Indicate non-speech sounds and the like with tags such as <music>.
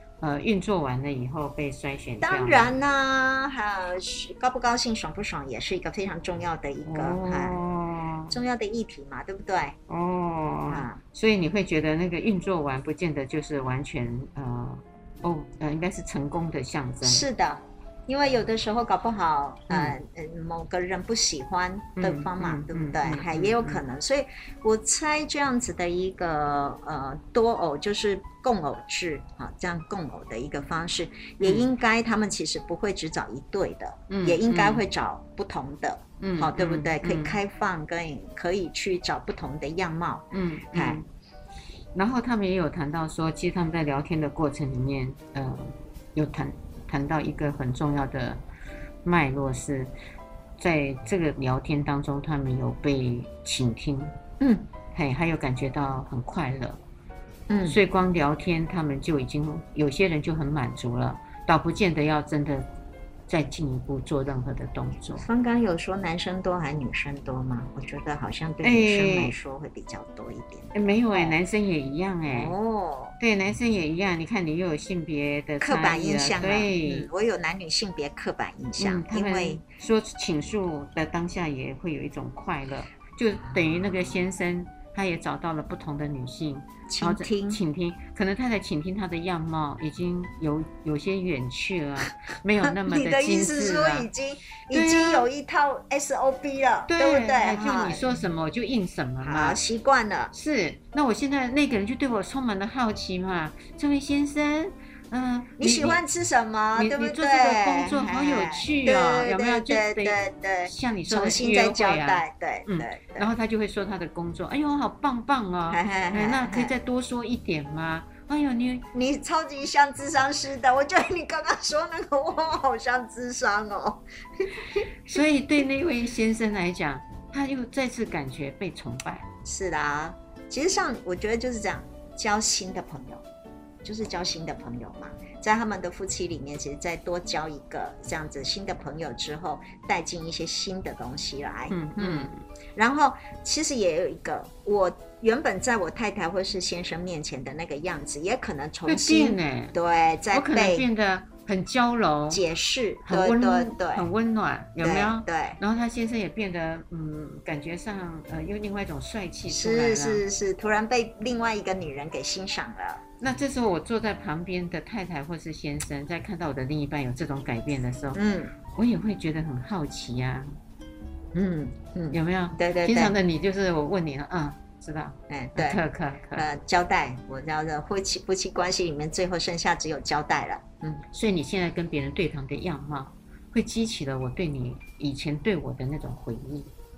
呃，运作完了以后被筛选掉呢？当然啦、还有是高不高兴、爽不爽，也是一个非常重要的一个、哈哦重要的议题嘛，对不对？哦，啊，所以你会觉得那个运作完，不见得就是完全呃，哦，呃，应该是成功的象征。，是的，因为有的时候搞不好，呃，呃某个人不喜欢对方嘛，嗯嗯对不对？嗯嗯还、嗯也有可能，所以我猜这样子的一个呃多偶就是共偶制啊，这样共偶的一个方式，也嗯应该他们其实不会只找一对的，嗯也应该会找不同的。嗯好、对不对？可以，嗯开放跟可以去找不同的样貌，嗯嗯哎嗯然后他们也有谈到说，其实他们在聊天的过程里面，呃，有谈谈到一个很重要的脉络是，在这个聊天当中，他们有被倾听，嗯嘿，还有感觉到很快乐。嗯，所以光聊天，他们就已经有些人就很满足了，倒不见得要真的再进一步做任何的动作。刚刚有说男生多还女生多吗？我觉得好像对女生来说会比较多一点。诶没有哎、哦男生也一样哎、哦，对，男生也一样。你看，你又有性别的刻差板异印了象啊，对嗯，，我有男女性别刻板印象，嗯，他因们为说倾诉的当下也会有一种快乐，就等于那个先生。他也找到了不同的女性，然倾后再听倾听，可能他在倾听她的样貌已经有有些远去 <laughs> 了，没有那么 <laughs> 你的意精思致是了。说已经、对啊已经有一套 SOP 了，对不对？哎就你说什么我就应什么嘛好。习惯了，是，那我现在那个人就对我充满了好奇嘛。这位先生，嗯、你喜欢吃什么，你对不你对？做这个工作好有趣哦哎对有没有就对等于对对，像你说的重新约再会交啊，代，对对嗯对。然后他就会说他的工作，哎呦，好棒棒 <laughs> 哦。嘿嘿嘿哎那可以嘿再多说一点吗？哎呦，你你超级像智商师的，我觉得你刚刚说那个我好像智商哦。所以对那位先生来讲，他又再次感觉被崇拜。啊是啦，其实上我觉得就是这样，交新的朋友，就是交新的朋友嘛。在他们的夫妻里面，其实再多交一个这样子新的朋友之后，带进一些新的东西来。嗯嗯，然后其实也有一个，我原本在我太太或是先生面前的那个样子，也可能会重变新呢、对我再可能被变得很娇柔，解释，很对温对对，很温暖，有没有？对。对然后他先生也变得，嗯，感觉上呃，又另外一种帅气出来是了。是是，突然被另外一个女人给欣赏了。那这时候我坐在旁边的太太或是先生，在看到我的另一半有这种改变的时候，嗯我也会觉得很好奇呀、嗯嗯，有没有？对对平常的对，你就是我问你了，嗯，知道，嗯对。 <laughs> 可可可，呃，交代，我叫做夫妻夫妻关系里面最后剩下只有交代了。嗯，所以你现在跟别人对谈的样貌，会激起了我对你以前对我的那种回忆。